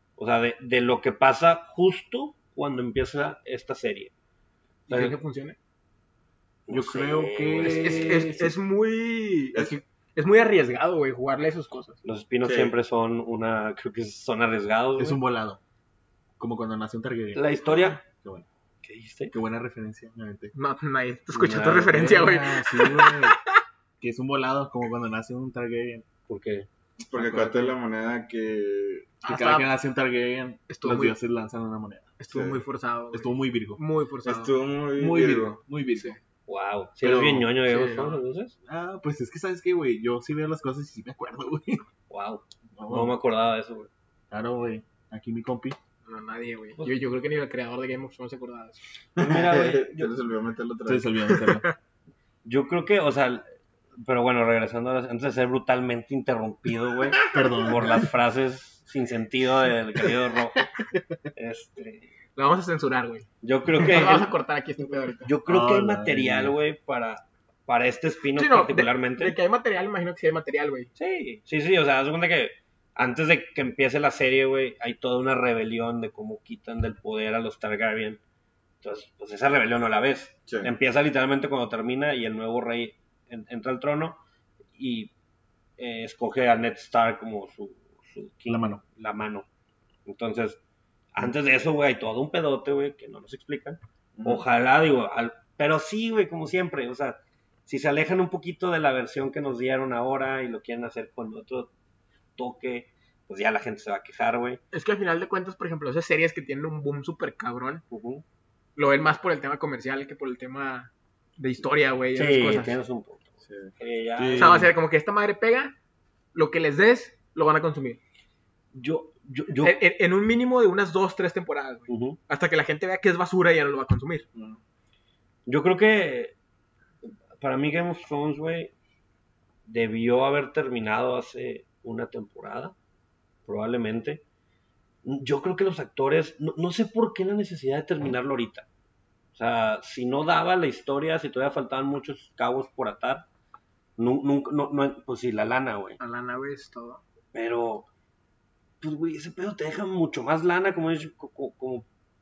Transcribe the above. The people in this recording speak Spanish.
o sea, de, de lo que pasa justo cuando empieza esta serie. ¿Y creen que funcione? No Yo sé, creo que- güey, Es, es, es, es muy. Es Es, que- es muy arriesgado, güey, jugarle a esas cosas. Los espinos Sí. siempre son una, creo que son arriesgados. Es güey. un volado. Como cuando nació un Targaryen. La historia, Qué bueno. ¿Qué dijiste? Qué buena referencia, me aventé. No, nadie te escuchó tu Nah, referencia, güey. Ah, Sí, güey. que es un volado, como cuando nace un Targaryen. Porque Porque acuérdate de la moneda que. Que Ah, cada está- que nace un Targaryen, Estuvo los muy- dioses lanzan una moneda. Estuvo Sí. muy forzado. güey. Estuvo muy virgo. muy forzado. Estuvo muy. Muy virgo. virgo, muy virgo. Wow. Si Pero- eres bien ñoño de sí, Game of no. Thrones, entonces. Ah, pues es que sabes que, güey, yo sí veo las cosas y sí me acuerdo, güey. Wow. No, No me acordaba de eso, güey. Claro, güey. Aquí mi compi. No, nadie, güey. Yo, yo creo que ni el creador de Game of Thrones se acordaba de eso. Pues Mira, güey, Se yo- les olvidó meterlo otra Se les vez. olvidó meterlo. Yo creo que, o sea, pero bueno, regresando a las- antes de ser brutalmente interrumpido, güey, Perdón. por las frases sin sentido del querido Rojo. Este, Lo vamos a censurar, güey. yo creo que Lo vamos a cortar aquí este pedo ahorita. yo creo que hay Hola, material, eh. güey, para para este spin Sí, no, de- particularmente. De que hay material, imagino que sí hay material, güey. Sí, sí, sí, o sea, haz de cuenta que antes de que empiece la serie, güey, hay toda una rebelión de cómo quitan del poder a los Targaryen. Entonces, pues esa rebelión no la ves. Sí. Empieza literalmente cuando termina y el nuevo rey en- entra al trono y eh, escoge a Ned Stark como su, su king, La mano. la mano. Entonces, antes de eso, güey, hay todo un pedote, güey, que no nos explican. Ojalá, digo, al- pero sí, güey, como siempre, o sea, si se alejan un poquito de la versión que nos dieron ahora y lo quieren hacer con otro toque, pues ya la gente se va a quejar, güey. Es que al final de cuentas, por ejemplo, esas series que tienen un boom súper cabrón, Ujú. lo ven más por el tema comercial que por el tema de historia, güey. y esas Sí, cosas. tienes un punto. Sí. Eh, ya- Sí. O sea, va a ser como que esta madre pega, lo que les des, lo van a consumir. Yo, yo, yo, En, en- en un mínimo de unas dos, tres temporadas, güey. ujú. Hasta que la gente vea que es basura y ya no lo va a consumir. Mm. Yo creo que para mí Game of Thrones, güey, debió haber terminado hace una temporada, probablemente. Yo creo que los actores, no, no sé por qué la necesidad de terminarlo ahorita. O sea, si no daba la historia, si todavía faltaban muchos cabos por atar, nu- nunca, no, no- pues sí, la lana, güey. A la nave es todo. Pero, pues, güey, ese pedo te deja mucho más lana como, es- co- co- como